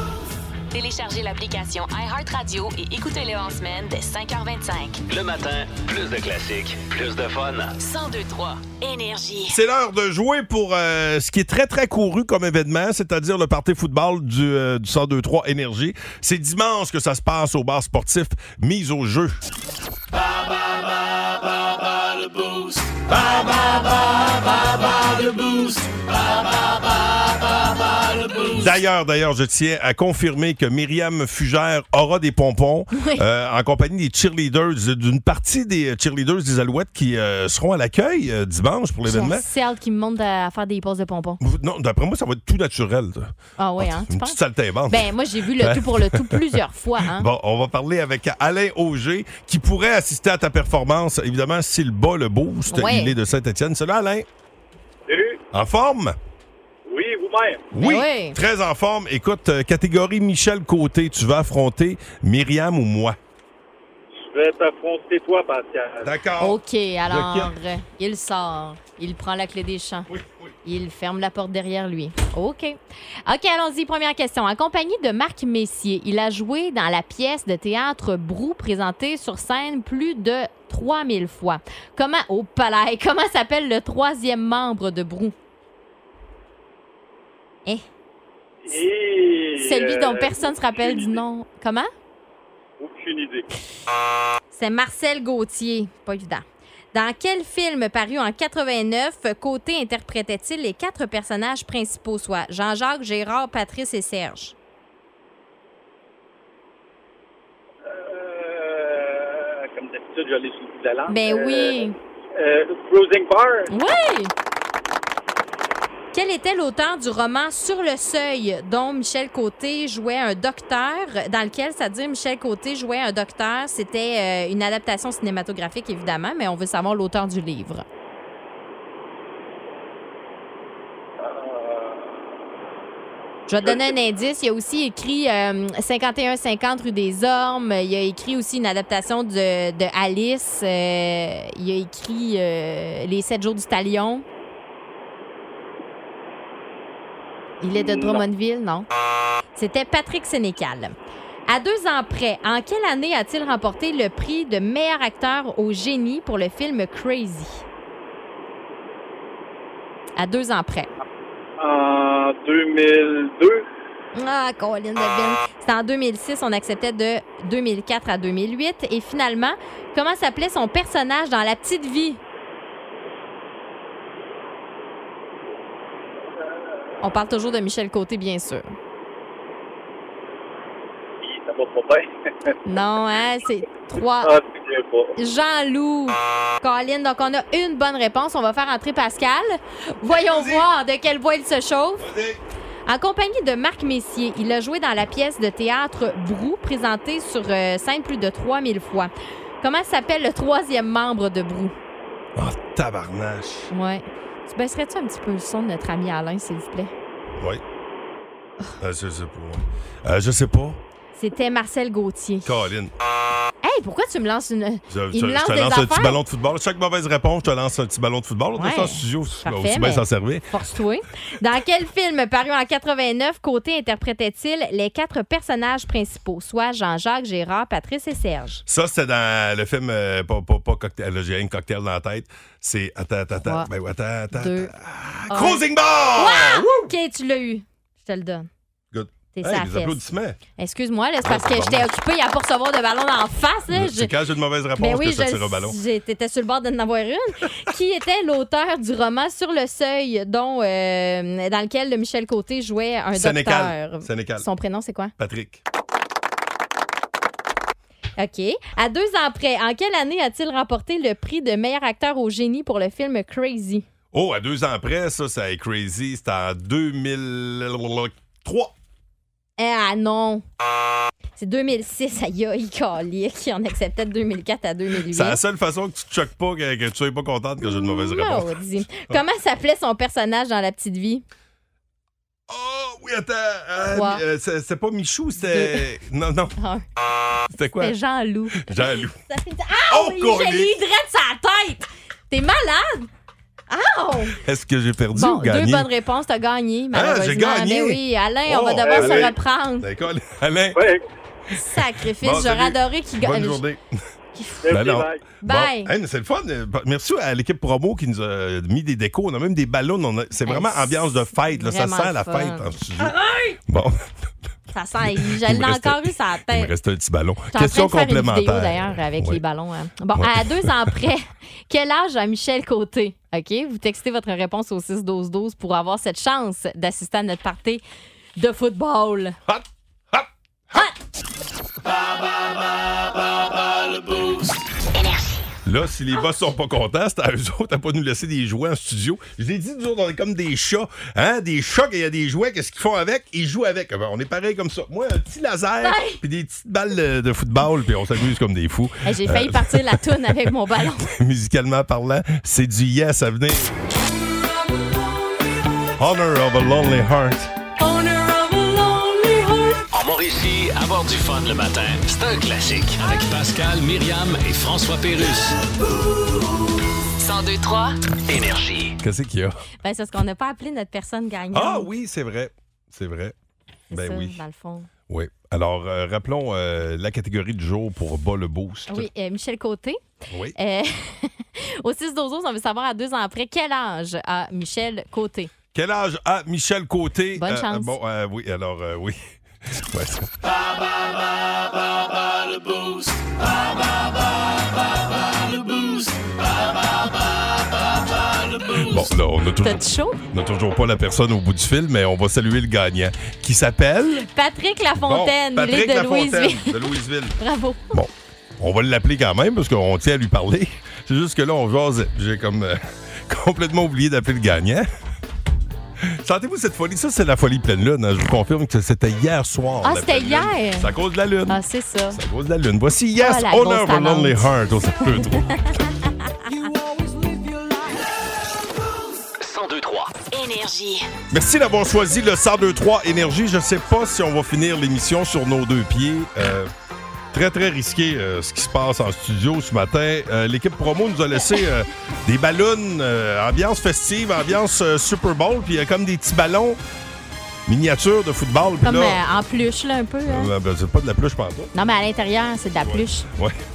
Téléchargez l'application iHeartRadio et écoutez-le en semaine dès 5h25. Le matin, plus de classiques, plus de fun. 1023 Énergie. C'est l'heure de jouer pour euh, ce qui est très, très couru comme événement, c'est-à-dire le party football du, euh, du 102-3 Énergie. C'est dimanche que ça se passe au bar sportif Mise au jeu. D'ailleurs, d'ailleurs, je tiens à confirmer que Myriam Fugère aura des pompons euh, en compagnie des cheerleaders, d'une partie des euh, cheerleaders des Alouettes qui euh, seront à l'accueil euh, dimanche pour J'ai l'événement. assez hâte qu'ils me montrent à faire des pauses de pompons. Non, d'après moi, ça va être tout naturel. ça. Ah ouais, hein, tu Une penses? petite saltimbanque. Ben, moi, j'ai vu le tout pour le tout plusieurs fois. Hein. Bon, on va parler avec Alain Auger qui pourrait assister à ta performance. Évidemment, s'il bat le boost, Ouais. il est de Saint-Etienne. Salut Alain. Salut. En forme? Oui, vous-même. Ben Oui. oui. Très en forme. Écoute, euh, catégorie Michel Côté, tu vas affronter Myriam ou moi? Je vais t'affronter toi, Pascal. D'accord. OK, alors, euh, il sort. Il prend la clé des champs. Il ferme la porte derrière lui. OK. OK, allons-y. Première question. En compagnie de Marc Messier, il a joué dans la pièce de théâtre Brou présentée sur scène plus de 3000 fois. Comment, au palais, comment s'appelle le troisième membre de Brou? Celui Celui dont personne ne se rappelle du nom. Comment? Aucune euh, idée. C'est Marcel Gauthier. Pas évident. Dans quel film paru en 89, Côté interprétait-il les quatre personnages principaux, soit Jean-Jacques, Gérard, Patrice et Serge? Euh, comme d'habitude, je l'ai sous le bout de la langue. Ben Euh, oui. Euh, Cruising Bar. Oui! Quel était l'auteur du roman Sur le seuil, dont Michel Côté jouait un docteur, dans lequel, ça dit Michel Côté jouait un docteur, c'était euh, une adaptation cinématographique, évidemment, mais on veut savoir l'auteur du livre. Je vais te donner un indice. Il a aussi écrit euh, 51-50 rue des Ormes. Il a écrit aussi une adaptation de, de Alice. Euh, il a écrit euh, Les 7 jours du talion. Il est de Drummondville, non? C'était Patrick Sénécal. À deux ans près, en quelle année a-t-il remporté le prix de meilleur acteur au génie pour le film Crazy? À deux ans près. En 2002. Ah, Colin de Bin. C'était en 2006, on acceptait de 2004 à 2008. Et finalement, comment s'appelait son personnage dans La Petite Vie? On parle toujours de Michel Côté, bien sûr. Hi, Ça va pas bien. Non, hein, c'est trois. Ah, tu viens pas. Jean-Loup. Colin, donc on a une bonne réponse. On va faire entrer Pascal. Voyons voir de quelle voie il se chauffe. En compagnie de Marc Messier, il a joué dans la pièce de théâtre Brou, présentée sur euh, scène plus de 3000 fois. Comment s'appelle le troisième membre de Brou? Oh, tabarnache. Ouais. Tu baisserais-tu un petit peu le son de notre ami Alain, s'il vous plaît? Oui. Euh, je sais pas. Euh, je sais pas. C'était Marcel Gauthier. Colin, Hey, pourquoi tu me lances une. je, je- Il me je lance te des lance un petit affaires. ballon de football. Chaque mauvaise réponse, je te lance un petit ballon de football. On est Ouais. en studio, si- Parfait, aussi bien mais- s'en servir. Force-toi. Dans quel film paru en 89, Côté interprétait-il les quatre personnages principaux, soit Jean-Jacques, Gérard, Patrice et Serge? Ça, c'était dans le film, euh, pas, pas, pas cocktail, là, j'ai un cocktail dans la tête. C'est, attends, attends, attends, Trois, ben, ouais, attends, attends. deux, attends. Ah, Cruising Bar! OK, tu l'as eu. Je te le donne. Good. T'es Hey, sa des fesse. applaudissements. Ah, Excuse-moi, là, c'est parce que j'étais occupée à pas recevoir de ballon dans la face. Là. Je- C'est quand j'ai une mauvaise réponse Ben que oui, ça je tire au ballon. j'ai- t'étais sur le bord d'en avoir une. Qui était l'auteur du roman Sur le seuil, dont, euh, dans lequel Michel Côté jouait un Sénécal. docteur? Sénécal. Son prénom, c'est quoi? Patrick. OK. À deux ans près, en quelle année a-t-il remporté le prix de meilleur acteur au génie pour le film Crazy? Oh, à deux ans après, ça, ça est crazy. C'était en 2003. Ah non! C'est 2006, aïe, aïe, calique. On acceptait de 2004 à 2008. C'est la seule façon que tu te choques pas, que, que tu sois pas contente que j'ai une mauvaise réponse. Maudit. Comment s'appelait son personnage dans La Petite Vie? Oh, oui, attends. euh, Trois. euh, c'est c'est pas Michou, c'était. Non, non. Un. C'était quoi? C'est Jean-Loup. Jaloux. Ça fait du- Oh, Ah, oui, je collier. l'ai eu direct sa tête! T'es malade! Ah! Est-ce que j'ai perdu Bon, ou gagné? deux bonnes réponses, t'as gagné, malheureusement. Hein, j'ai gagné. Ben oui, Alain, on va Oh, devoir se Alain. reprendre. D'accord, Ben, Alain. Ouais, Sacrifice, Bon, j'aurais salut. adoré qu'il Bonne gagne. journée. merci, Ben non. bye. Bon. Bye! Hey, mais c'est le fun. Euh, bah, Merci à l'équipe promo qui nous a mis des décos. On a même des ballons. On a- C'est Hey, vraiment c'est ambiance de fête. là. Ça vraiment sent le la fun. fête en studio. Bon, Ça sent, Il je me l'ai reste- encore eu sa il me tête. reste un petit ballon. Je suis Question Ben, en train de faire une vidéo complémentaire. d'ailleurs avec Ouais. les ballons. hein. Bon, Ouais. à deux ans près, quel âge a Michel Côté? OK? Vous textez votre réponse au 6-12-12 pour avoir cette chance d'assister à notre party de football. Hop, hop, Là, si les boss sont pas contents, c'est à eux autres à pas nous laisser des jouets en studio. Je l'ai dit, nous autres, on est comme des chats. Hein? Des chats, quand il y a des jouets, qu'est-ce qu'ils font avec? Ils jouent avec. Eh ben, on est pareil comme ça. Moi, un petit laser, puis des petites balles euh, de football, puis on s'amuse comme des fous. Euh, Hey, Eh, J'ai failli partir la toune avec mon ballon. musicalement parlant, c'est du yes à venir. Honor of a Lonely Heart. En Mauricie, avoir du fun le matin, c'est un classique. Avec Pascal, Myriam et François Pérus. 1023 Énergie. Qu'est-ce qu'il y a? Ben, c'est parce qu'on n'a pas appelé notre personne gagnante. Ah oui, c'est vrai. C'est vrai. C'est ben ça, oui. dans le fond. Oui. Alors, euh, rappelons euh, la catégorie du jour pour bas le boost. Oui, euh, Michel Côté. Oui. Euh, au 6 12 on veut savoir à deux ans après quel âge a Michel Côté. Quel âge a Michel Côté? Bonne Euh, chance. euh, Bon, euh, oui, alors, euh, oui. Ouais, ça- Bon, là, on a toujours, T'as-tu chaud? on a toujours pas la personne au bout du fil, mais on va saluer le gagnant qui s'appelle Patrick Bon, Lafontaine, il est Patrick de Lafontaine, Louisville. de Louisville. Bravo. Bon, on va l'appeler quand même parce qu'on tient à lui parler. C'est juste que là, on jase. J'ai comme euh, complètement oublié d'appeler le gagnant. Sentez-vous cette folie? Ça, c'est la folie pleine lune. hein. Je vous confirme que c'était hier soir. Ah, la c'était pleine lune. hier? C'est à cause de la lune. Ah, c'est ça. C'est à cause de la lune. Voici Yes, Ah, la Honor grosse of a Lonely talente. Heart. Oh, ça peut trop. 1023. Énergie. Merci d'avoir choisi le 1023 Énergie. Je ne sais pas si on va finir l'émission sur nos deux pieds. Euh, très, très risqué euh, ce qui se passe en studio ce matin. Euh, L'équipe promo nous a laissé euh, des ballons, euh, ambiance festive, ambiance euh, Super Bowl, puis il y a comme des petits ballons miniatures de football. Puis Comme là, euh, en pluche, là, un peu. hein. euh, ben, c'est pas de la pluche, pantoute. Non, mais à l'intérieur, c'est de la pluche. Ouais.